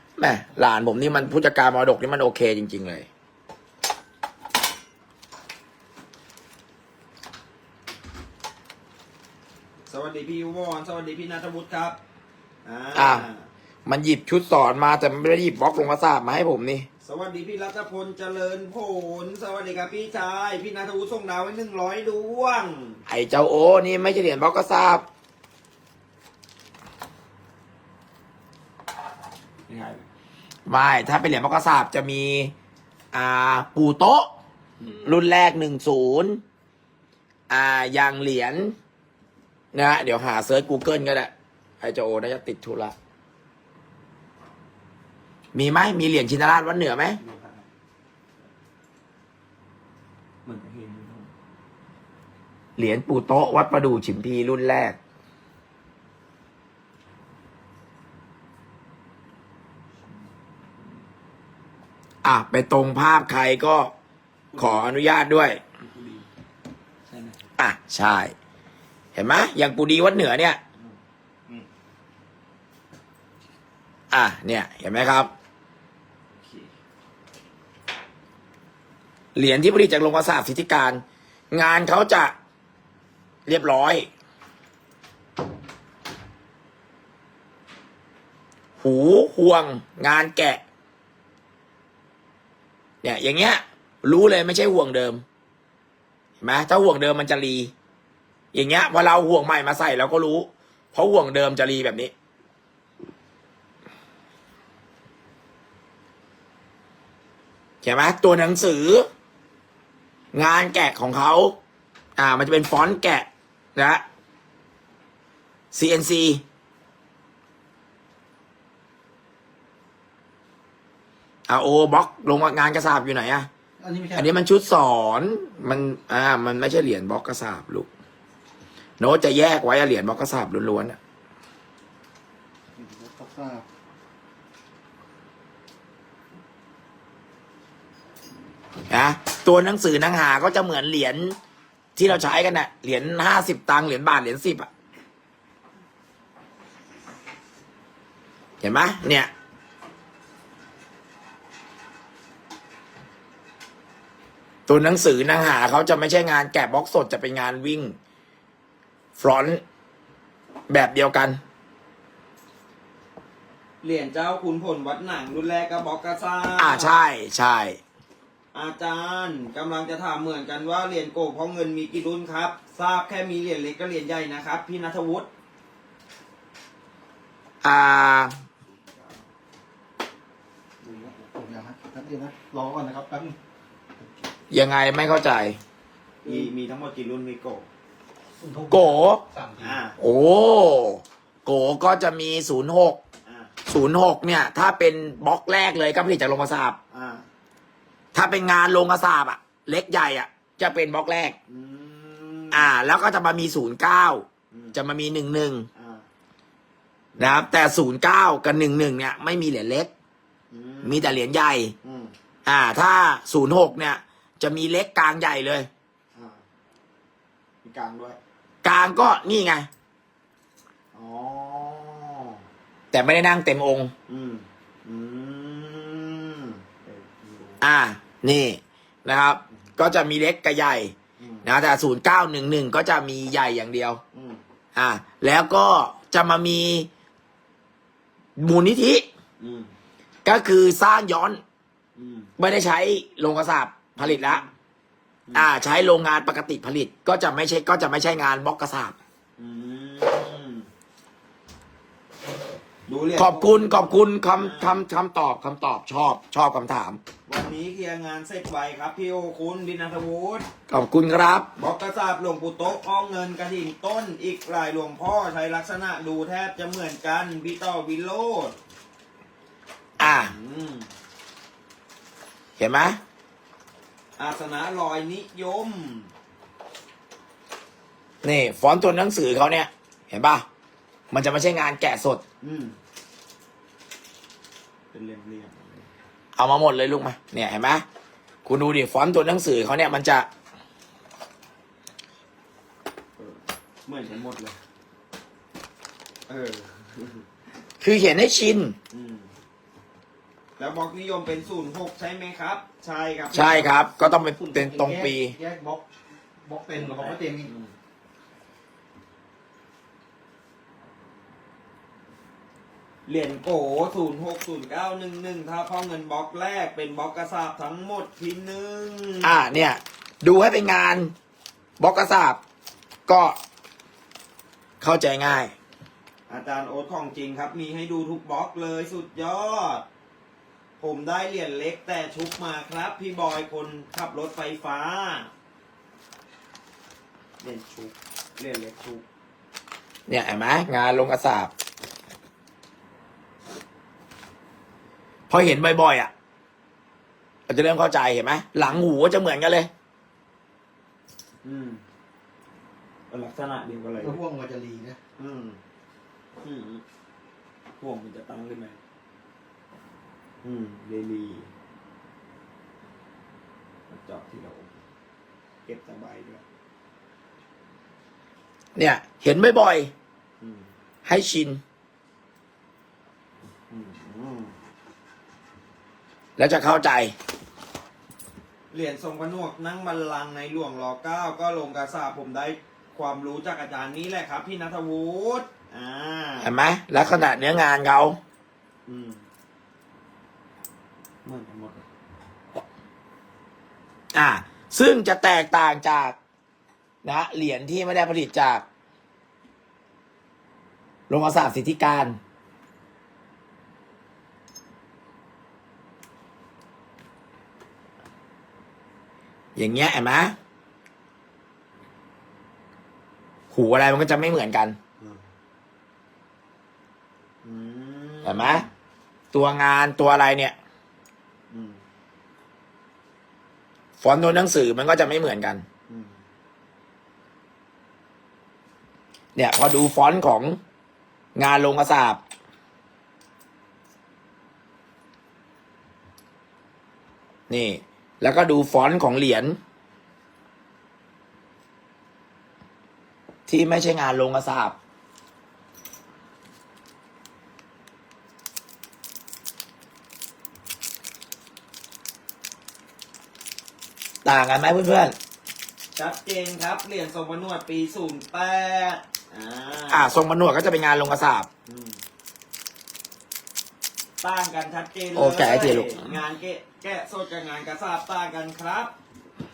แหม่หลานผมนี่มันผู้จัดการมรดกนี่มันโอเคจริง ๆ เลย สวัสดีพี่ยูบวรสวัสดีพี่นัทวุฒิครับ อ่าอะมันหยิบชุดสอนมาแต่มันไม่ได้หยิบบล็อกลงกระสาบมาให้ผมนี่ สวัสดีพี่รัตพลเจริญผล สวัสดีครับพี่ชาย พี่นัทวุฒิส่งดาวไว้หนึ่งร้อยดวง ไอ้เจ้าโอ้นี่ไม่ใช่เหรียญบล็อกกระสาบไม่ถ้าเป็นเหรียญบล็อกกระสาบจะมี อ่า ปูโต๊ะ รุ่นแรกหนึ่งศูนย์อ่าอย่างเหรียญนะฮะเดี๋ยวหาเซิร์ช Google ก็ได้ ไอ้เจ้าโอน่าจะติดธุระ มีไหมมีเหรียญชินราชวัดเหนือไหมเหมือนเห็นเหรียญปู่โต๊ะวัดประดู่ฉิมพีรุ่นแรก อะ ไปตรงภาพใครก็ขออนุญาตด้วย อะ ใช่ เห็นไหมอย่างปูดีวัดเหนือเนี่ย อะ เนี่ย เห็นไหมครับ โอเค เหรียญที่ผลิตจากโรงกระสาบสิทธิการ งานเขาจะเรียบร้อย หูห่วง งานแกะ เนี่ย อย่างเงี้ย รู้เลยไม่ใช่ห่วงเดิมเห็นไหมถ้าห่วงเดิมมันจะรี อย่างเงี้ยพอเราเอาห่วงใหม่มาใส่เราก็รู้ เพราะห่วงเดิมจะรีแบบนี้เห็นไหมตัวหนังสือ งานแกะของเขาอ่า มันจะเป็นฟอนต์แกะนะ CNC อ่าโอบล็อกลงงานกระสาบอยู่ไหนอะอันนี้ไม่ใช่ อันนี้มันชุดสอนมันอ่า มันไม่ใช่เหรียญบล็อกกระสาบลูกโน้ตจะแยกไว้อะเหรียญบล็อกกระสาบล้วนๆอะก็ทราบ นะตัวหนังสือหนังหาก็จะเหมือนเหรียญที่เราใช้กันน่ะเหรียญห้าสิบตังค์เหรียญบาทเหรียญสิบอะเห็นไหมเนี่ย ตัวหนังสือหนังหาเขาจะไม่ใช่งานแกะบล็อกสดจะเป็นงานวิ่ง ฟรอนต์แบบเดียวกัน เหรียญเจ้าคุณผลวัดหนังรุ่นแรกก็บล็อกกระซ่าอ่าใช่ใช่ อาจารย์กำลังจะถามเหมือนกันว่าเหรียญโกบเพราะเงินมีกี่รุ่นครับ ทราบแค่มีเหรียญเล็กกับเหรียญใหญ่นะครับ พี่นัทวุฒิอ่าดูนะผมยังนะแป๊บเดียวนะรอก่อนนะครับแป๊บนึงยังไงไม่เข้าใจ มีมีทั้งหมดกี่รุ่นมีโกบโกสามทีอ่าโอ้โกก็จะมีศูนย์หกอ่าศูนย์หกเนี่ย ถ้าเป็นบล็อกแรกเลยก็ผลิตจากโรงกระสาบอ่า ถ้าเป็นงานโรงกระสาบอะเล็กใหญ่อะจะเป็นบล็อกแรก อืมอ่า แล้วก็จะมามีศูนย์เก้าอืมจะมามีหนึ่งหนึ่งอ่านะครับ แต่ศูนย์เก้ากับหนึ่งหนึ่งเนี่ยไม่มีเหรียญเล็ก อืมีแต่เหรียญใหญ่ อืมอ่า ถ้าศูนย์หกเนี่ย จะมีเล็กกลางใหญ่เลย อ่ามีกลางด้วย กลางก็นี่ไง อ๋อ แต่ไม่ได้นั่งเต็มองค์ อืม อืมเออดูอ่า นี่นะครับ ก็จะมีเล็กกับใหญ่อืมนะแต่ศูนย์เก้าหนึ่งหนึ่งก็จะมีใหญ่อย่างเดียวอืมอ่า แล้วก็จะมามีมูลนิธิอืมก็คือสร้างย้อนอืมไม่ได้ใช้โรงกระสาบผลิตแล้วอ่า ใช้โรงงานปกติผลิตก็จะไม่ใช่ก็จะไม่ใช่งานบล็อกกระสาบอืม ดูเหรียญขอบคุณขอบคุณคำคำคำตอบคำตอบชอบชอบคำถาม วันนี้เคลียร์งานเสร็จไวครับพี่โอคุณบินัทวุฒิขอบคุณครับ บอกกระสาบหลวงปู่โต๊ะอ้อเงินกระถิ่นต้นอีกหลายหลวงพ่อใช้ลักษณะดูแทบจะเหมือนกันพี่ต่อวิโรดอ่าอืมเห็นไหมอาสนะลอยนิยม นี่ฟอนต์ตัวหนังสือเขาเนี่ย เห็นป่ะ มันจะไม่ใช่งานแกะสด อืมเป็นเรียมเรียมเอามาหมดเลยลูกมา เนี่ยเห็นไหมคุณดูดิฟอนต์ตัวหนังสือเขาเนี่ยมันจะ เออเหมือนกันหมดเลย เออ คือเขียนให้ชิน อืม แล้วบล็อกนิยมเป็นศูนย์หกใช่ไหมครับ ใช่ครับใช่ครับ ก็ต้องเป็นเป็นตรงปี แยกบล็อกบล็อกเต็มกับบล็อกไม่เต็มอีกอืม เหรียญโกศูนย์หกศูนย์เก้าหนึ่งหนึ่งถ้าพ่อเงินบล็อกแรกเป็นบล็อกกระสาบทั้งหมดทีหนึ่งอ่าเนี่ย ดูให้เป็นงานบล็อกกระสาบก็เข้าใจง่าย อาจารย์โอ๊ตของจริงครับ มีให้ดูทุกบล็อกเลยสุดยอด ผมได้เหรียญเล็กแต่ชุบมาครับ พี่บอยคนขับรถไฟฟ้า เหรียญชุบเหรียญเล็กชุบเนี่ยเห็นไหมงานลงกระสาบ อเห็นบ่อยๆอะเราจะเริ่มเข้าใจเห็นไหมหลังหูก็จะเหมือนกันเลย อืมเป็นลักษณะเดียวกันเลย แล้วพวกมันจะรีนะ อืมอืมห่วงมันจะตั้งขึ้นไหมอืมเรลีมาเจอบที่เราเก็บสบายด้วย เนี่ย เห็นบ่อยอืม ๆให้ชิน อืมอืม แล้วจะเข้าใจ เหรียญทรงผนวกนั่งบัลลังก์ในหลวงรอเก้าก็ลงกระสาบผมได้ความรู้จากอาจารย์นี้แหละครับ พี่นัทวุฒิอ่าเห็นไหมลักษณะเนื้องานเขาอืมเหมือนกันหมดเลยอ่า ซึ่งจะแตกต่างจากนะเหรียญที่ไม่ได้ผลิตจากโรงกระสาบสิทธิการ อย่างเงี้ยเห็นไหมหูอะไรมันก็จะไม่เหมือนกันอืมเห็นไหมตัวงานตัวอะไรเนี่ยอืมฟอนต์ตัวหนังสือมันก็จะไม่เหมือนกันอืมเนี่ย พอดูฟอนต์ของงานลงกระสาบนี่ แล้วก็ดูฟอนต์ของเหรียญที่ไม่ใช่งานลงกระสาบต่างกันไหมเพื่อนชัดเจนครับ เหรียญทรงผนวดปีศูนย์แปดอ่าๆอ่าทรงประหนวดก็จะเป็นงานลงกระสาบ อืม ต่างกันชัดเจนเลยโอ้แกะให้ทีลูก งานแกะแกะสดกับงานกระสาบต่างกันครับ